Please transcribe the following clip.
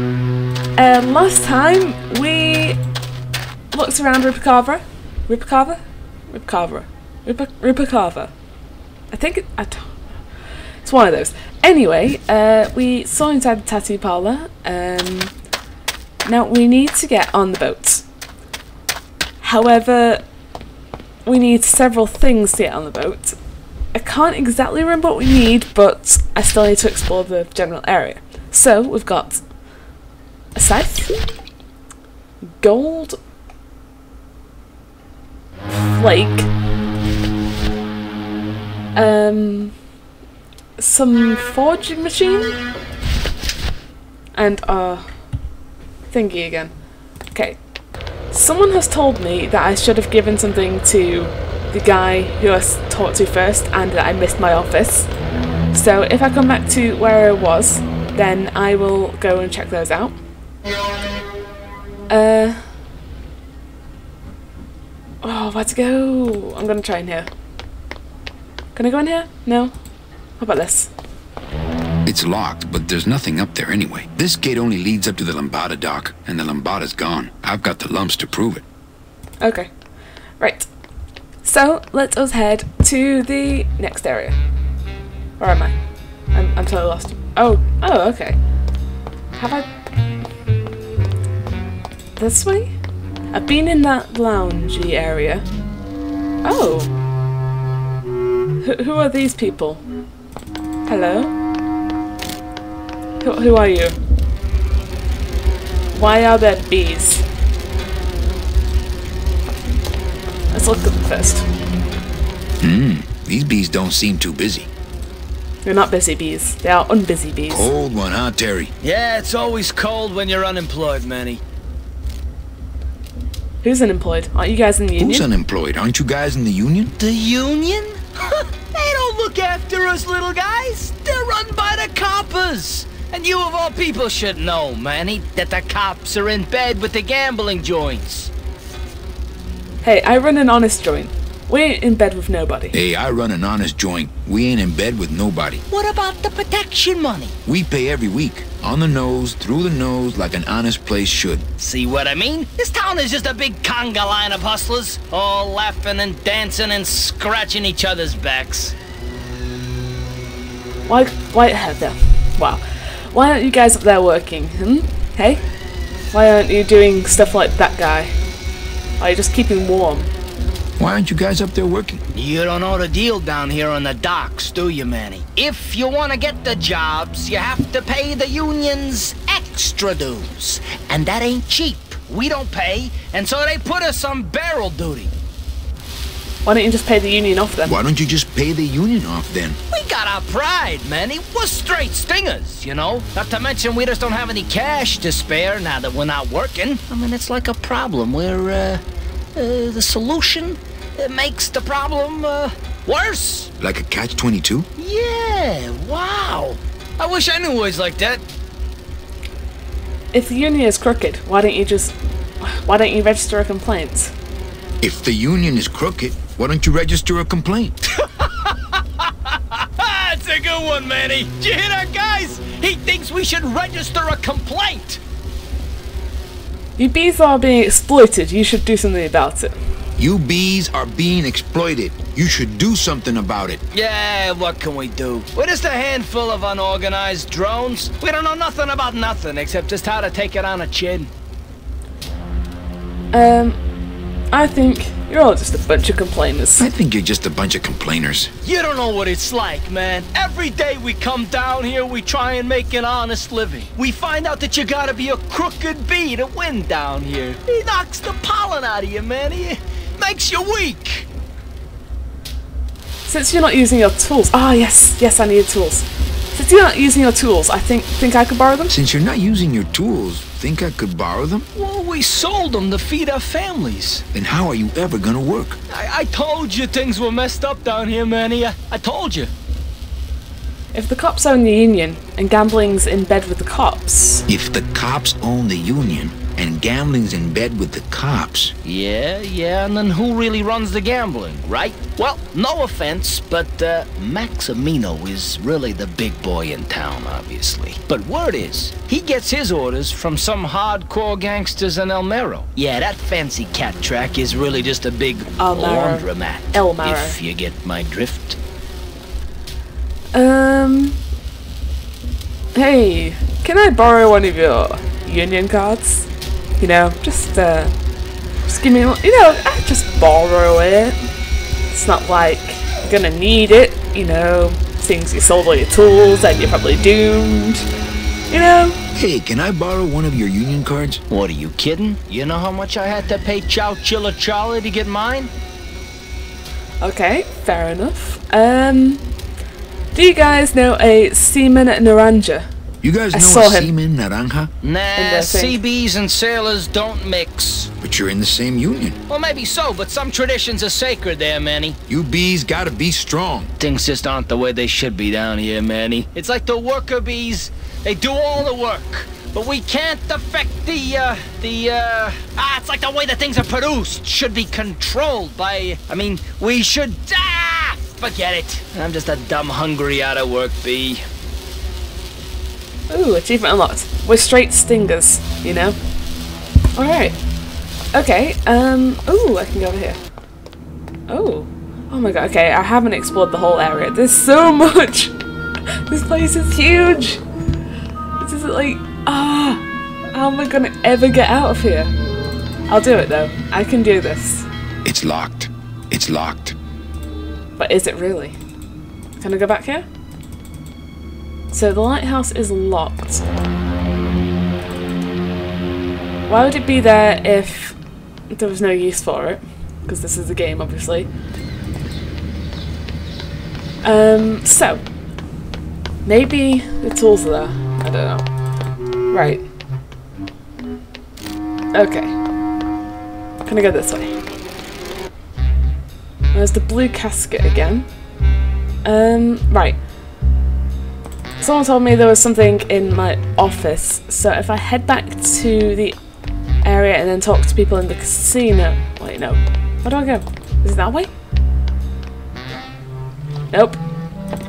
Uh, last time we looked around Ripacavra. Ripacavra? Ripacavra. Rip- Ripacavra. I think it, I it's one of those. Anyway, uh, we saw inside the tattoo parlor. Um, now we need to get on the boat. However, we need several things to get on the boat. I can't exactly remember what we need, but I still need to explore the general area. So we've got a scythe, gold flake, um, some forging machine, and uh, thingy again. Okay. Someone has told me that I should have given something to the guy who I talked to first and that I missed my office. So if I come back to where I was, then I will go and check those out. Uh. Oh, where to go? I'm gonna try in here. Can I go in here? No? How about this? It's locked, but there's nothing up there anyway. This gate only leads up to the Lambada dock, and the Lambada's gone. I've got the lumps to prove it. Okay. Right. So let us head to the next area. Where am I? I'm, I'm totally lost. Oh, oh, okay. Have I? This way? I've been in that loungy area. Oh. Who, who are these people? Hello? Who, who are you? Why are there bees? Let's look at them first. Hmm, these bees don't seem too busy. They're not busy bees. They are unbusy bees. Cold one, huh, Terry? Yeah, it's always cold when you're unemployed, Manny. Who's unemployed? Aren't you guys in the union? Who's unemployed? Aren't you guys in the union? The Union? they don't look after us little guys. They're run by the coppers. And you of all people should know, Manny, that the cops are in bed with the gambling joints. Hey, I run an honest joint. We ain't in bed with nobody. Hey, I run an honest joint. We ain't in bed with nobody. What about the protection money? We pay every week. On the nose, through the nose, like an honest place should. See what I mean? This town is just a big conga line of hustlers, all laughing and dancing and scratching each other's backs. Why? Why? Heather. Wow. Why aren't you guys up there working? Hmm? Hey? Why aren't you doing stuff like that guy? Are you just keeping warm? Why aren't you guys up there working? You don't know the deal down here on the docks, do you, Manny? If you want to get the jobs, you have to pay the unions extra dues. And that ain't cheap. We don't pay, and so they put us on barrel duty. Why don't you just pay the union off then? Why don't you just pay the union off then? We got our pride, Manny. We're straight stingers, you know? Not to mention we just don't have any cash to spare now that we're not working. I mean, it's like a problem where, uh, uh the solution uh, makes the problem, uh, worse. Like a catch 22? Yeah, wow. I wish I knew words like that. If the union is crooked, why don't you just? Why don't you register a complaint? If the union is crooked, why don't you register a complaint? That's a good one, Manny. Did you hear that, guys? He thinks we should register a complaint. You bees are being exploited. You should do something about it. You bees are being exploited. You should do something about it. Yeah, what can we do? We're just a handful of unorganized drones. We don't know nothing about nothing except just how to take it on a chin. Um, I think you're all just a bunch of complainers. I think you're just a bunch of complainers. You don't know what it's like, man. Every day we come down here, we try and make an honest living. We find out that you gotta be a crooked bee to win down here. He knocks the pollen out of you, man. He makes you weak. Since you're not using your tools, ah yes, yes, I need tools. Since you're not using your tools, I think think I could borrow them. Since you're not using your tools, think I could borrow them? Well, we sold them to feed our families. Then how are you ever gonna work? I, I told you things were messed up down here, Manny. I, I told you. If the cops own the union and gambling's in bed with the cops, If the cops own the union, and gambling's in bed with the cops. Yeah, yeah, and then who really runs the gambling, right? Well, no offense, but uh, Maximino is really the big boy in town, obviously. But word is, he gets his orders from some hardcore gangsters in El Marrow. Yeah, that fancy cat track is really just a big El Marrow. laundromat. El Marrow. If you get my drift. Um. Hey, can I borrow one of your union cards? You know, just uh, just give me, one- you know, I just borrow it. It's not like you're gonna need it. You know, things you sold all your tools and you're probably doomed. You know. Hey, can I borrow one of your union cards? What are you kidding? You know how much I had to pay Chowchilla Charlie to get mine? Okay, fair enough. Um, do you guys know a Seaman Naranja? You guys I know saw a him. seaman naranja? Nah, the. Seabees and sailors don't mix. But you're in the same union. Well, maybe so, but some traditions are sacred there, Manny. You bees gotta be strong. Things just aren't the way they should be down here, Manny. It's like the worker bees. They do all the work. But we can't affect the, uh, the, uh... Ah, it's like the way that things are produced should be controlled by... I mean, we should... Ah! Forget it. I'm just a dumb, hungry, out-of-work bee. Ooh, achievement unlocked. We're straight stingers, you know? Alright. Okay, um, ooh, I can go over here. Oh. Oh my god, okay, I haven't explored the whole area. There's so much! this place is huge! This is like, ah! how am I gonna ever get out of here? I'll do it though. I can do this. It's locked. It's locked. But is it really? Can I go back here? So the lighthouse is locked. Why would it be there if there was no use for it? Because this is a game, obviously. Um, so. Maybe the tools are there. I don't know. Right. Okay. I go this way? There's the blue casket again. Um, right. Someone told me there was something in my office, so if I head back to the area and then talk to people in the casino. Wait, no. Where do I go? Is it that way? Nope.